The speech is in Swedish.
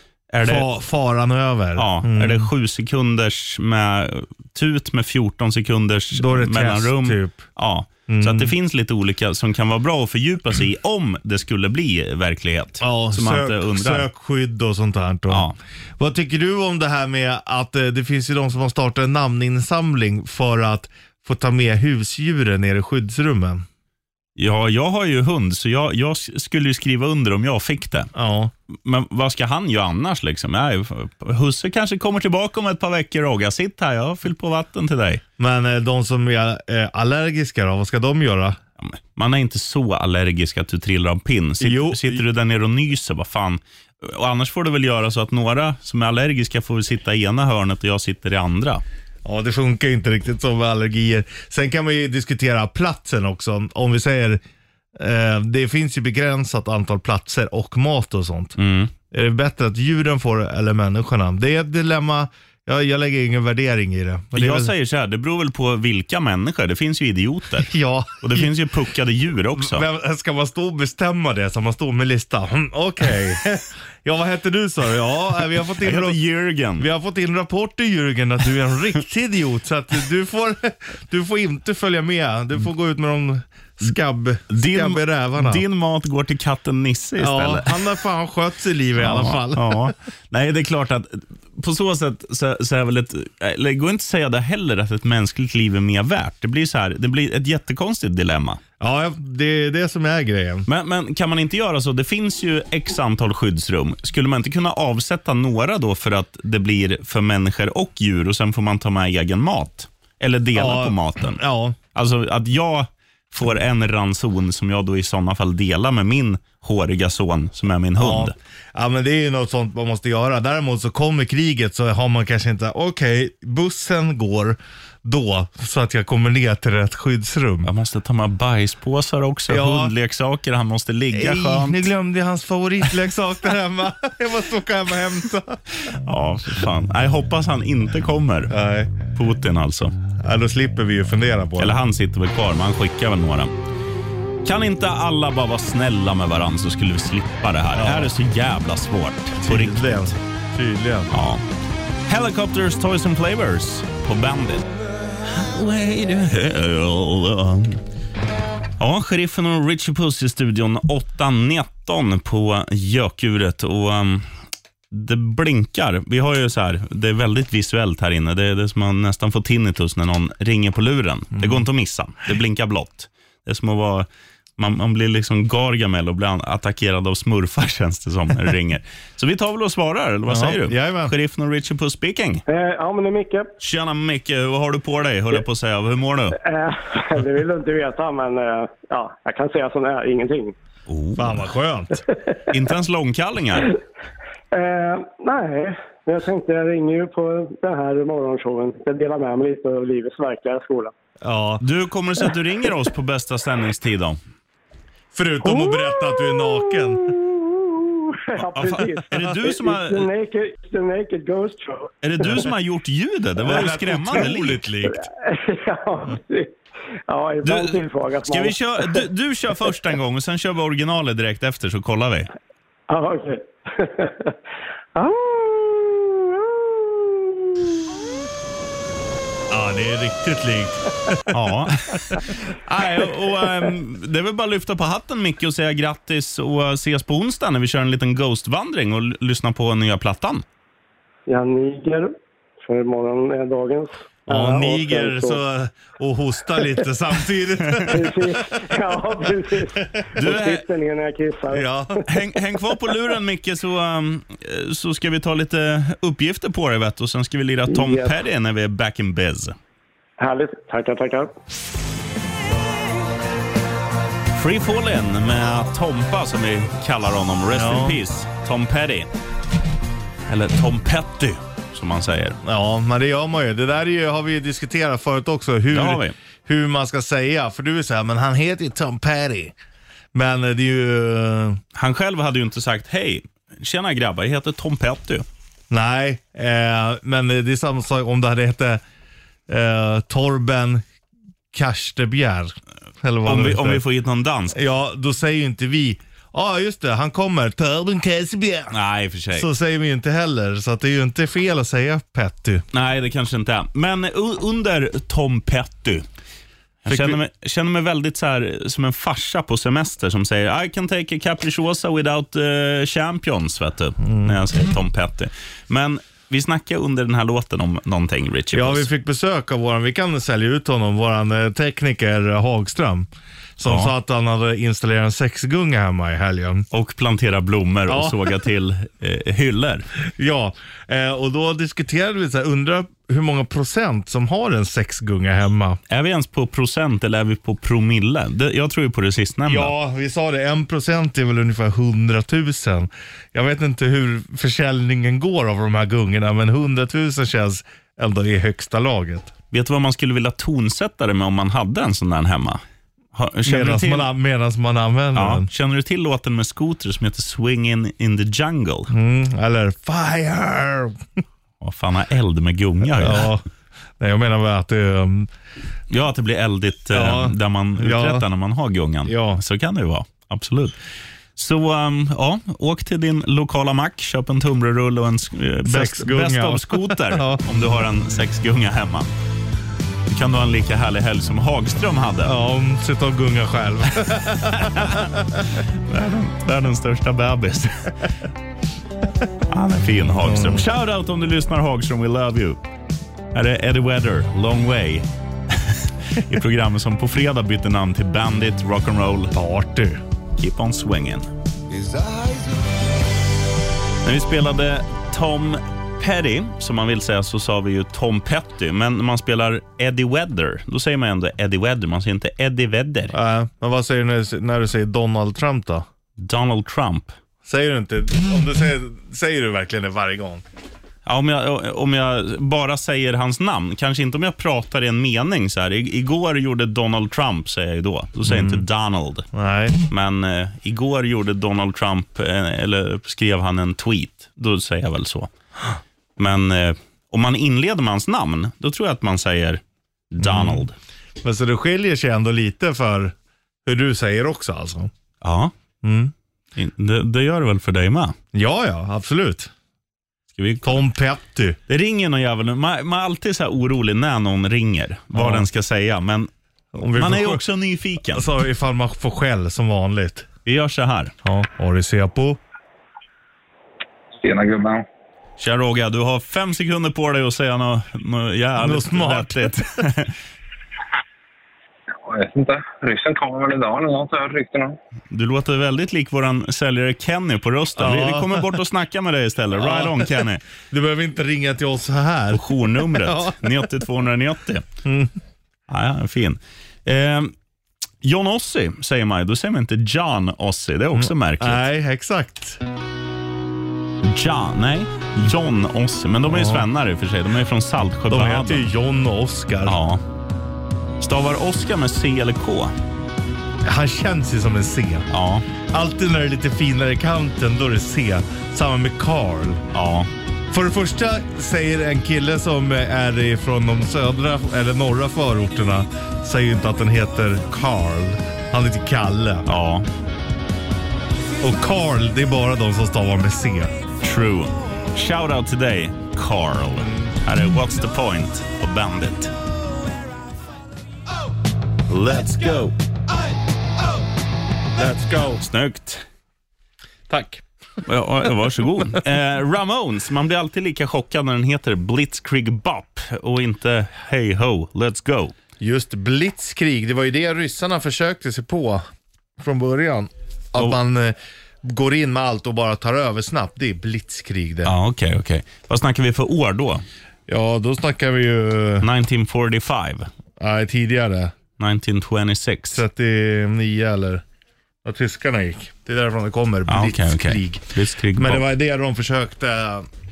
Är det, Fa, faran över. ja, är det sju sekunders med tut med 14 sekunders Då är det test, mellanrum? typ. Ja, så att det finns lite olika som kan vara bra att fördjupa sig i om det skulle bli verklighet. Mm. Ja, så man inte sök, undrar. sök skydd och sånt här. Då. Ja. Vad tycker du om det här med att eh, det finns ju de som har startat en namninsamling för att få ta med husdjuren ner i skyddsrummen? Ja, jag har ju hund, så jag, jag s- skulle ju skriva under om jag fick det. Ja. Men vad ska han göra annars? Liksom? Nej, husse kanske kommer tillbaka om ett par veckor, Rogga. Sitt här, jag har fyllt på vatten till dig. Men eh, de som är eh, allergiska då, vad ska de göra? Ja, men Man är inte så allergisk att du trillar av pinn. Sitt, Jo. Sitter du där nere och nyser, vad fan. Och annars får du väl göra så att några som är allergiska får väl sitta i ena hörnet och jag sitter i andra. Ja, det funkar ju inte riktigt som med allergier. Sen kan man ju diskutera platsen också. Om vi säger, eh, det finns ju begränsat antal platser och mat och sånt. Mm. Är det bättre att djuren får det eller människorna? Det är ett dilemma. Jag, jag lägger ingen värdering i det. Men det är jag väl- säger så här, det beror väl på vilka människor. Det finns ju idioter. Ja. Och det finns ju puckade djur också. Vem, ska man stå och bestämma det? Ska man stå med lista? Mm, Okej. ja, vad heter du sa du? Ja, eh, vi har fått Jag in, heter ra- vi Jürgen. har fått in rapporter Jürgen att du är en riktig idiot. Så att du får, du får inte följa med. Du får gå ut med de skabb, skabbiga rävarna. din mat går till katten Nisse ja, istället. han har fan skött sig i livet i alla fall. Ja. Nej, det är klart att på så sätt så, så är väl ett, eller det går inte att säga det heller att ett mänskligt liv är mer värt. Det blir så här, det blir ett jättekonstigt dilemma. Ja, det är det som är grejen. Men, men kan man inte göra så? Det finns ju x antal skyddsrum. Skulle man inte kunna avsätta några då för att det blir för människor och djur och sen får man ta med egen mat? Eller dela Ja. på maten? Ja, Alltså att jag får en ranson som jag då i sådana fall delar med min håriga son som är min hund. Ja. ja, men det är ju något sånt man måste göra. Däremot så kommer kriget så har man kanske inte, okej, bussen går då så att jag kommer ner till rätt skyddsrum. Jag måste ta med bajspåsar också, Ja. hundleksaker, han måste ligga Nej, nu skönt. glömde jag hans favoritleksak där hemma. Jag måste åka hem och hämta. Ja, för fan. Nej, hoppas han inte kommer. Nej, Putin alltså. ja, då slipper vi ju fundera på Eller det. han sitter väl kvar, men han skickar väl några. Kan inte alla bara vara snälla med varandra så skulle vi slippa det här. Det här är så jävla svårt. På riktigt. Tydligen. Tydligen. Ja. Helicopters, Toys and Flavors på Bandit. Highway to hell. Ja, sheriffen och Richie Puss i studion 8.19 på gökuret. Och, um, det blinkar. Vi har ju så här, det är väldigt visuellt här inne. Det är det är som man nästan får tinnitus när någon ringer på luren. Det Mm. går inte att missa. Det blinkar blått. Det är som att vara, man, man blir liksom Gargamel och blir an- attackerad av smurfar känns det som när det ringer. Så vi tar väl och svarar, eller vad Ja, säger du? jajamän. Sheriffen och Richard Puss speaking. Eh, ja, men det är Micke. Tjena Micke, vad har du på dig? Höll jag på att säga. Hur mår du? Eh, det vill du inte veta, men eh, ja, jag kan säga som det är, ingenting. Fan vad skönt. Inte ens långkallingar? Eh, nej, men jag tänkte jag ringer ju på den här morgonshowen. Jag delar med mig lite av livets verkliga skola. Ja, Du, kommer det sig att du ringer oss på bästa sändningstid då? förutom att berätta att du är naken. ja, Ja, fan, precis. är det du som har- It's the naked, it's the naked ghost show. Är det du som har gjort ljudet? Det var ju lät skrämmande likt. Otroligt likt. ja, precis. Ja, ibland Du, tillfrågas ska man. vi köra, du, du kör först en gång och sen kör vi originalet direkt efter så kollar vi. Ja, okej. Ah, ah. Ja, det är riktigt likt. Ja. Nej, och, och, ehm, det är väl bara att lyfta på hatten Micke och säga grattis och eh, ses på onsdag när vi kör en liten Ghost-vandring och l- lyssnar på nya plattan. Jag niger, för imorgon är dagens. Ja, Ja, och niger sen så, och hosta lite samtidigt. Precis. Ja, precis. Du, Du eh, sitter ner när jag kissar. ja. Häng, häng kvar på luren Micke så, ehm, eh, så ska vi ta lite uppgifter på dig vet, du. och sen ska vi lira Tom Yes. Petty när vi är back in biz. Härligt. Tackar, tackar. Free Fallin med Tompa som vi kallar honom. Rest Ja. in peace, Tom Petty. Eller Tom Petty som man säger. ja, men det gör man ju. Det där är ju, har vi ju diskuterat förut också, hur, Det har vi. hur man ska säga. För du är så här, men han heter ju Tom Petty. Men eh, det är ju... eh, Han själv hade ju inte sagt hej, tjena grabbar, jag heter Tom Petty. Nej, eh, men det är samma sak om det hade hetat eh, Torben Karstebjer. Eller vad Om det vi, heter. om vi får hit någon dansk. Ja, då säger ju inte vi, ja ah, just det, han kommer, Torben Karstebjer. Nej, i och för sig. Så säger vi ju inte heller, så att det är ju inte fel att säga Petty. Nej, det kanske inte är. Men u- under Tom Petty. Jag Fick känner vi- mig, känner mig väldigt så här, som en farsa på semester som säger I can take a capricciosa without eh, champions, vet du. Mm. När jag säger Tom Petty. Men vi snackar under den här låten om någonting, Richie Ja, Puss. vi fick besök av våran, vi kan sälja ut honom, våran eh, tekniker eh, Hagström. Som Ja. sa att han hade installerat en sexgunga hemma i helgen. Och plantera blommor och Ja. såga till eh, hyllor. Ja, eh, och då diskuterade vi så här, undrar hur många procent som har en sexgunga hemma? Är vi ens på procent eller är vi på promille? Det, jag tror ju på det sistnämnda. Ja, vi sa det, en procent är väl ungefär 100 000. Jag vet inte hur försäljningen går av de här gungorna, men 100 000 känns ändå i högsta laget. Vet du vad man skulle vilja tonsätta det med om man hade en sån där hemma? Har- Känner du Medan till, man, an- medans man använder ja, den. känner du till låten med Scooter som heter Swingin' in the Jungle? Mm, eller fire! Vad fan har eld med gunga ja. Ja. Nej, jag menar väl att det är, um, ja, att det blir eldigt eh, Ja. där man Ja. uträttar när man har gungan. Ja. Så kan det ju vara, absolut. Så ehm, ja, åk till din lokala mack, köp en tunnbrödsrulle och en uh, bäst, Sexgunga. bäst av skoter Ja. om du har en sexgunga hemma. Då kan du ha en lika härlig helg som Hagström hade. ja, um, sitta och gunga själv. Världens största bebis. Han är fin, Hagström. Shoutout om du lyssnar, Hagström. We love you. Här är Eddie Weather, Long Way. I programmet som på fredag bytte namn till Bandit Rock'n'Roll Party. Keep on swinging. När vi spelade Tom Petty, som man vill säga, så sa vi ju Tom Petty. Men när man spelar Eddie Weather, då säger man ändå Eddie Weather. Man säger inte Eddie Vedder. Nej, men vad säger du när, när du säger Donald Trump då? Donald Trump. Säger du inte, om du säger, säger du verkligen det varje gång? Ja, om, jag, om jag bara säger hans namn, kanske inte om jag pratar i en mening. Så här. I, igår gjorde Donald Trump, säger jag ju då. Då säger Mm. jag inte Donald. Nej. Men eh, igår gjorde Donald Trump, eh, eller skrev han en tweet. Då säger jag väl så. Men eh, om man inleder med hans namn, då tror jag att man säger Donald. Mm. Men så det skiljer sig ändå lite för hur du säger också alltså? Ja, Mm. In- det, det gör det väl för dig med. Ja, ja, absolut. Ska vi Tom Petty. Det ringer någon jävel nu. Man, man är alltid så här orolig när någon ringer, vad Ja. den ska säga. Men Om vi man får är ju sj- också nyfiken. Alltså ifall man får skäll som vanligt. Vi gör så här. Ja, har du se på? Tjena gubben. Tja Roga, du har fem sekunder på dig att säga något, något jävligt Något smart. vettigt. Jag vet inte. Ryssen kommer väl idag eller något, har jag hört rykten om. Du låter väldigt lik våran säljare Kenny på rösten. Ja. Vi, vi kommer bort och snacka med dig istället. Right on Kenny. Du behöver inte ringa till oss så här. Och journumret, 90 290. Mm. Ja, ja, fin. Eh, John Ossi säger man ju. Då säger man inte John Ossi. Det är också märkligt. Mm. Nej, exakt. John, nej. John Ossi. Men de är ju svennar i och för sig. De är ju från De Saltsjöbaden. heter ju John och Oscar. Ja. Stavar Oscar med C eller K? Han känns ju som en C. Ja, Alltid när det är lite finare i kanten, då är det C. Samma med Carl. ja. För det första säger en kille som är från de södra eller norra förorterna, säger ju inte att den heter Carl. Han heter Kalle. Ja, Och Carl, det är bara de som stavar med C. true. Shout out till dig, Carl. Här är What's the point och Bandit. Let's go. Let's go. Snyggt. Tack. Ja, ja, varsågod. Eh, Ramones, man blir alltid lika chockad när den heter Blitzkrieg Bop och inte Hey Ho, Let's Go. Just blitzkrig, det var ju det ryssarna försökte sig på från början. Att man eh, går in med allt och bara tar över snabbt. Det är blitzkrig det. Ja, Ja, okej, okej. Vad snackar vi för år då? då snackar vi ju... 1945, Nej, tidigare. 1926. 39 eller vad tyskarna gick. Det är därifrån det kommer, Ja, okej, okej. blitzkrig. Blitzkrig Men det Bop. var det de försökte